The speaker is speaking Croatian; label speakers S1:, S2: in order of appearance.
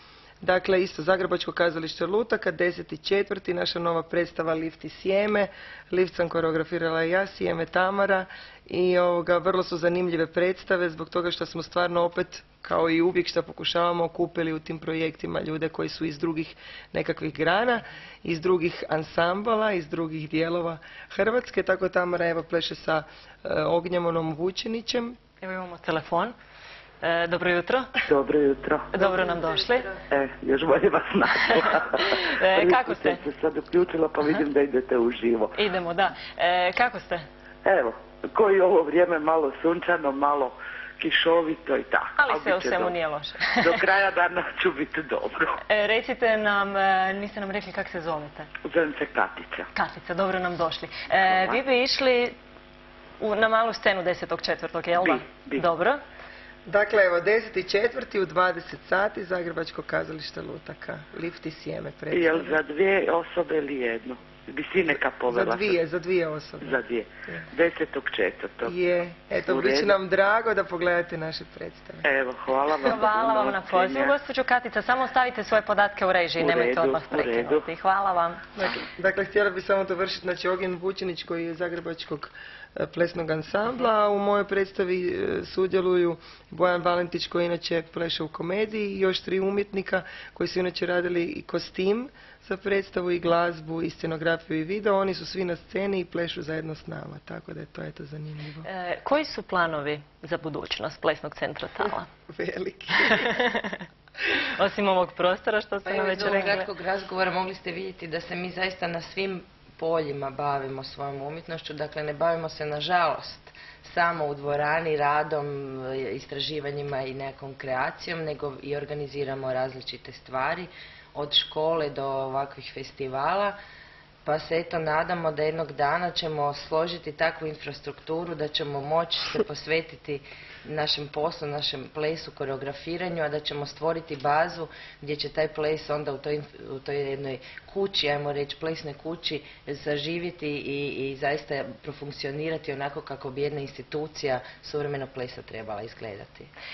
S1: Dakle, isto Zagrebačko kazalište Lutaka, 10.4. naša nova predstava Lift i Sjeme. Lift sam koreografirala i ja, Sjeme Tamara. I ovoga, vrlo su zanimljive predstave zbog toga što smo stvarno opet, kao i uvijek što pokušavamo, okupili u tim projektima ljude koji su iz drugih nekakvih grana, iz drugih ansambala, iz drugih dijelova Hrvatske. Tako Tamara evo pleše sa e, Ognjemonom Vučinićem.
S2: Evo imamo telefon. E, dobro jutro.
S3: Dobro jutro.
S2: Dobro nam došli.
S3: E, još bolje vas našla.
S2: E,
S3: Prvi
S2: kako ste?
S3: se sad uključila pa vidim da idete uživo.
S2: Idemo, da. E, kako ste?
S3: Evo, koji ovo vrijeme malo sunčano, malo kišovito i tako.
S2: Ali sve u svemu nije loše.
S3: Do kraja dana ću biti dobro.
S2: E, recite nam, e, niste nam rekli kako se zovete.
S3: Zovem se Katica.
S2: Katica, dobro nam došli. E, vi bi išli u, na malu scenu 10.4. jel da?
S3: Bi, bi.
S2: Dobro.
S1: Dakle, evo, 10.4. u 20 sati Zagrebačko kazalište Lutaka. Lift i sjeme predstavlja.
S3: Jel za dvije osobe ili jedno? Bi si neka
S1: Za
S3: povela?
S1: dvije, za dvije osobe.
S3: Za dvije.
S1: Je.
S3: Desetog četvrtog.
S1: Je, eto, bit će nam drago da pogledate naše predstave.
S3: Evo, hvala vam.
S2: Hvala vam na pozivu, gospođo Katica. Samo stavite svoje podatke u režiji,
S3: U
S2: nemojte
S3: redu,
S2: odmah
S3: u redu.
S2: prekinuti. Hvala vam.
S1: Dakle, dakle, htjela bih samo dovršiti, znači Ognjen Vučinić koji je Zagrebačkog plesnog ansambla, a u mojoj predstavi e, sudjeluju Bojan Valentić koji inače pleše u komediji i još tri umjetnika koji su inače radili i kostim za predstavu i glazbu i scenografiju i video. Oni su svi na sceni i plešu zajedno s nama, tako da je to eto zanimljivo.
S2: E, koji su planovi za budućnost Plesnog centra Tala?
S1: Veliki.
S2: Osim ovog prostora što ste
S4: Pa
S2: nam već
S4: iz ovog
S2: rekli.
S4: kratkog razgovora mogli ste vidjeti da se mi zaista na svim poljima bavimo svojom umjetnošću, dakle ne bavimo se nažalost samo u dvorani radom, istraživanjima i nekom kreacijom, nego i organiziramo različite stvari od škole do ovakvih festivala. Pa se eto nadamo da jednog dana ćemo složiti takvu infrastrukturu da ćemo moći se posvetiti našem poslu, našem plesu, koreografiranju, a da ćemo stvoriti bazu gdje će taj ples onda u toj, u toj jednoj kući, ajmo reći plesnoj kući, zaživjeti i, i zaista profunkcionirati onako kako bi jedna institucija suvremenog plesa trebala izgledati.